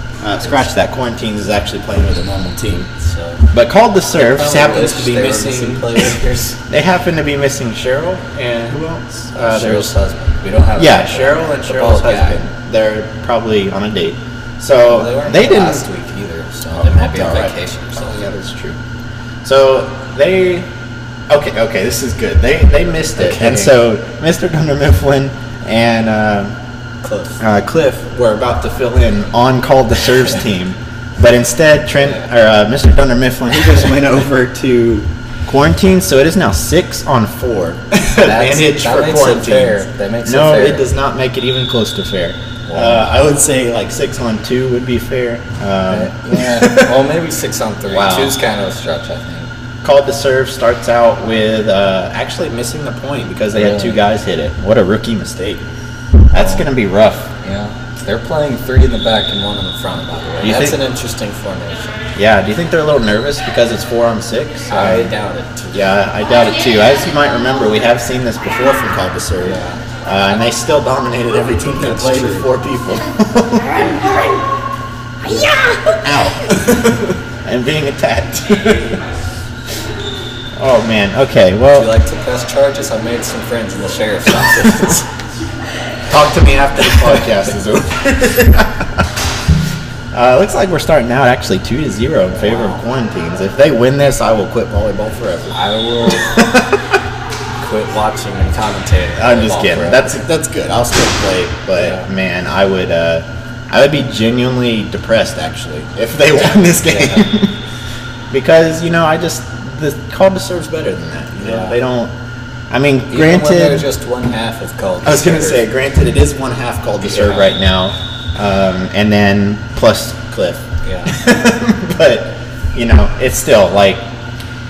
Uh, scratch that. Quarantine is actually playing with The them. normal team. So. oh, But Called the Serve just happens to be They were missing. players. They happen to be missing Cheryl and who else? Uh, there's- Cheryl's husband. We don't have. Yeah, a- Uh, Cheryl and the Cheryl's bald guy. husband. They're probably on a date. So Well, weren't they there didn't. last week either, so they might be on Alright. vacation or Oh, something. yeah, that's true. So they. Okay, okay, this is good. They they missed it, Okay. and so Mr. Dunder Mifflin and uh, Close. uh, Cliff were about to fill in on called the serves team, but instead Trent or uh, Mr. Dunder Mifflin he just went over to quarantine. So it is now six on four advantage that for makes it quarantine. fair. That makes it no, fair. it does not make it even close to fair. Wow. Uh, I would say like six on two would be fair. Um, Uh, yeah. Well, maybe six on three. Wow. Two's kind of a stretch, I think. Called to serve starts out with uh, actually missing the point because they had Really? two guys hit it. What a rookie mistake. That's going to be rough. Yeah. They're playing three in the back and one in the front, by the way. You That's think- an interesting formation. Yeah, do you think they're a little nervous because it's four on six? I Uh, doubt it. yeah, I doubt it too. As you might remember, we have seen this before from Called to serve. Yeah. Uh, and they still dominated every team that That's played true. with four people. Ow. I'm being attacked. oh man, okay, Would you well, like to press charges? I made some friends in the sheriff's office. talk to me after the podcast is over. Uh, looks like we're starting out actually 2 to 0 in favor of quarantines. If they win this, I will quit volleyball forever. I will quit watching and commentating. I'm just Ball kidding. forever. That's that's good. I'll still play, but Yeah. man, I would uh, I would be genuinely depressed actually if they won this game because you know I just the call deserves better than that. You know Yeah. they don't. I mean, Even when they're granted, just one half of college. I was gonna say, granted, it is one half called to serve Yeah. right now, um, and then plus Cliff, Yeah. but you know it's still like